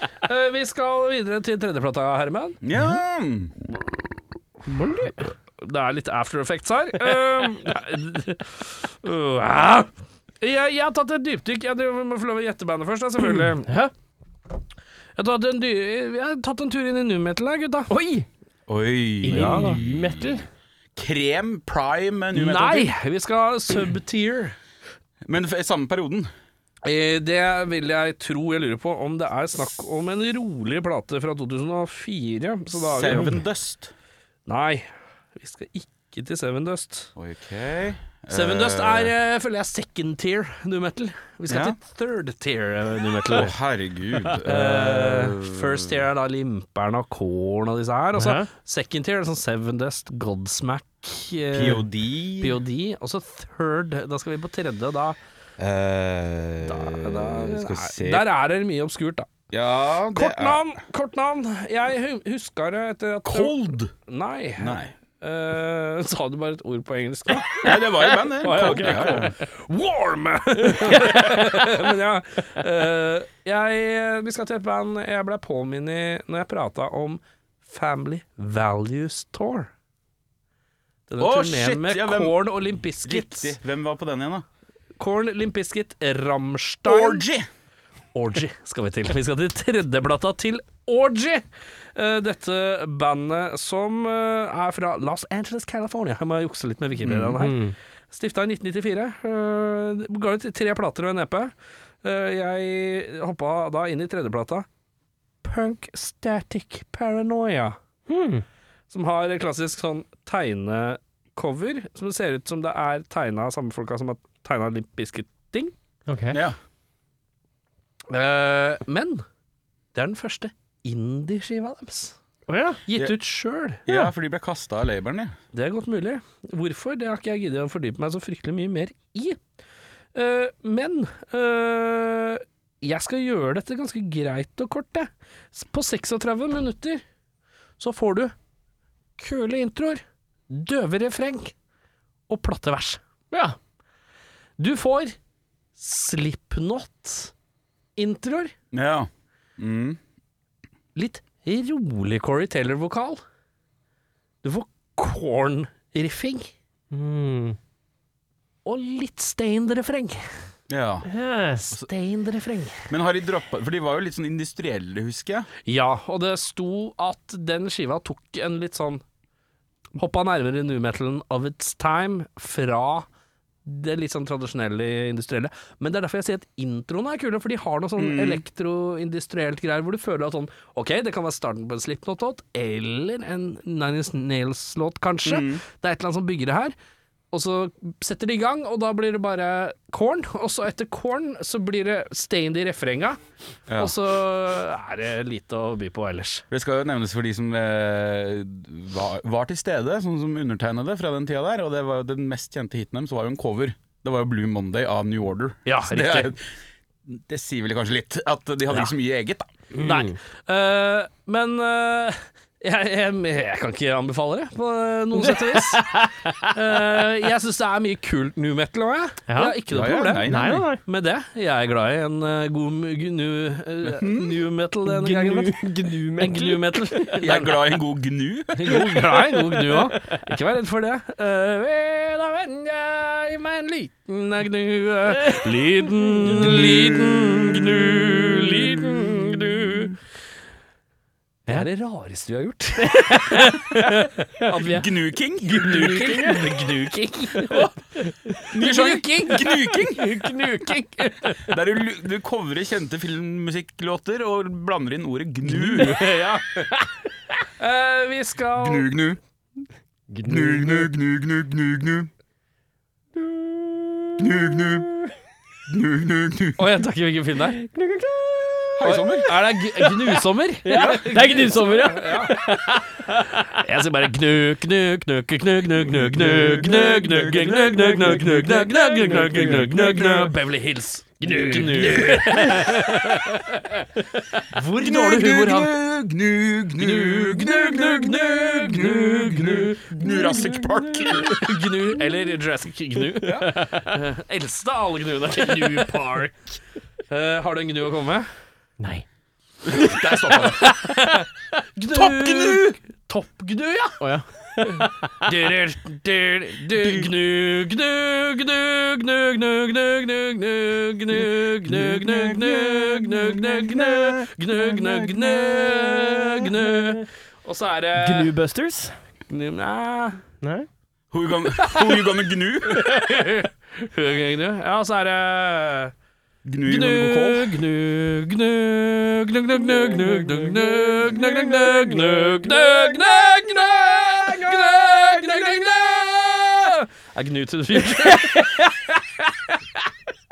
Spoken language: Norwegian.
Eh, Vi skal videre til tredjeplata, Herman. Ja. Det er litt after effects her. Eh, uh, ah. jeg, jeg har tatt et dypdykk. Jeg driver- må få lov å gjette bandet først, da, selvfølgelig. Mm. Hæ? Jeg har tatt en, dy jeg har tatt en tur inn i nu metal her, gutta. Oi! Oi. Ja, da. Metal. Krem, prime, nu metal. Nei, vi skal ha subtier. Men f- samme perioden. Eh, Det vil jeg tro. Jeg lurer på om det er snakk om en rolig plate fra 2004. Så da er vi Seven Dust. Nei, vi skal ikke til Seven Dust. Ok. Seven Dust er, eh, føler jeg, second tier new metal. Vi skal Ja. til third tier eh, new Å, metal. herregud. Eh, first tier er da Limpern og Korn og disse her. Og så Hæ? second tier er sånn Seven Dust, Godsmack, eh, POD. POD. Og så third Da skal vi på tredje. Da, Eh, da- skal vi se der er det mye obskurt, da. Ja, det Kort navn! Kort navn. Jeg hu- husker det etter at Cold. Nei. Nei. Eh, sa du bare et ord på engelsk, da? Nei, det var jo band, det. ja, Cold, ja, ja. Warm! Men ja, eh, jeg, vi skal til et band jeg ble påminnet når jeg prata om Family Values Tour. Denne Å, shit, turneen med ja, hvem- Korn og Limp Bizkit. Riktig. Hvem var på den igjen, da? Korn, Limp Bizkit, Rammstein Orgy skal vi til. Vi skal til tredjeplata til Orgy. Eh, Dette bandet som eh, er fra Los Angeles, California. Jeg må jukse litt med Wikipediaen her. Stifta i 1994. eh, Ga ut tre plater og en EP. Eh, Jeg hoppa da inn i tredjeplata. Punk Static Paranoia. Som har klassisk sånn tegnecover, som ser ut som det er tegna av samme folka som har tegna Limp Bizkit-ting. Ok. Ja. Eh, men det er den første indie-skiva deres. Å ja. Gitt Ja. ut sjøl. ja, for de ble kasta av labelen, ja. Det er godt mulig. Hvorfor? Det har ikke jeg giddet å fordype meg så fryktelig mye mer i. Eh, men eh, jeg skal gjøre dette ganske greit og kort, jeg. På 36 minutter så får du kule introer, døve refreng og platte vers. ja. Du får Slipknot-introer. ja. Mm. litt rolig Corey Taylor-vokal. Du får corn-riffing Mm. og litt stained-refreng. ja. Yes. Stained-refreng. Men har de droppa For de var jo litt sånn industrielle, husker jeg. Ja, og det sto at den skiva tok en litt sånn Hoppa nærmere nu metalen of its time fra det litt sånn tradisjonelle industrielle. Men det er derfor jeg sier at introene er kule, for de har noe sånn elektroindustrielt greier hvor du føler at sånn Ok, det kan være starten på en Slipknot-låt, eller en Nine Inch Nails-låt, kanskje. Det er et eller annet som bygger det her. Og så setter de i gang, og da blir det bare corn. Og så etter corn så blir det stained i refrenga. Og så er det lite å by på ellers. Det skal jo nevnes for de som eh, var, var til stede, sånn som undertegnede fra den tida der. Og det var jo den mest kjente hiten deres var jo en cover. Det var jo Blue Monday av New Order. Ja, Så det, er- det sier vel kanskje litt at de hadde ikke så mye eget, da. Nei. Eh, men eh, jeg, jeg, jeg kan ikke anbefale det på noe sett og vis. Eh, jeg syns det er mye kult new metal òg, jeg. Ja. Jeg har ikke noe Ja, ja, problem nei, Nei, nei, nei. med det. Jeg er glad i en eh, god mu- gu- new, eh, Mhm. new metal en gang Gnu, iblant. En gnumetal. gnu metal. Jeg er glad i en god gnu. God, glad i god gnu òg. Ikke vær redd for det. Eh, vel, da vender jeg meg en liten eh, gnu. Liten, liten gnu, liten gnu. Jeg er er det rareste vi har gjort? At vi er Gnuking? Gnuking. Ny sjanger. Gnuking! Knuking. Der du, lu- du covrer kjente filmmusikklåter og blander inn ordet gnu. Eh, vi skal Gnu, gnu. Gnu, gnu, gnu, gnu, gnu, gnu. Gnu, gnu. Gnu, gnu, gnu. Å, jeg tar ikke hvilken film det er. Haisommer. Er det g- Gnusommer? Ja, det er gnusommer, ja. Jeg sier bare gnu, gnu, gnu, gnu, gnu, gnu, gnu, gnu, gnu, gnu, gnu, gnu, gnu, gnu, gnu, gnu, gnu, gnu, gnu, gnu, gnu, Beverly Hills. Gnu, gnu. Hvor dårlig humor har Gnu, gnu, gnu, gnu, gnu, gnu, gnu. Jurassic Park. Gnu, eller Jurassic Gnu. Eh, Eldste av alle gnuene. Gnu Park. Eh, har du en gnu å komme med? Nei. Der stoppa det. Toppgnu! Toppgnu, ja. Å ja. Gnu, gnu, gnu, gnu, gnu, gnu, gnu, gnu, gnu, gnu, gnu, gnu, gnu, gnu, gnu, gnu, gnu, gnu, gnu, gnu. Og så er det Gnubusters? Gnu, næ. Nei. Who you gonna, who you gonna gnu? Gnu. Ja, og så er det Gnu, you Gnu, gonna call? gnu, gnu, gnu, gnu, gnu, gnu, gnu, gnu, gnu, gnu, gnu, gnu, gnu, gnu, gnu, gnu, gnu, gnu, gnu. Er gnu til det fint?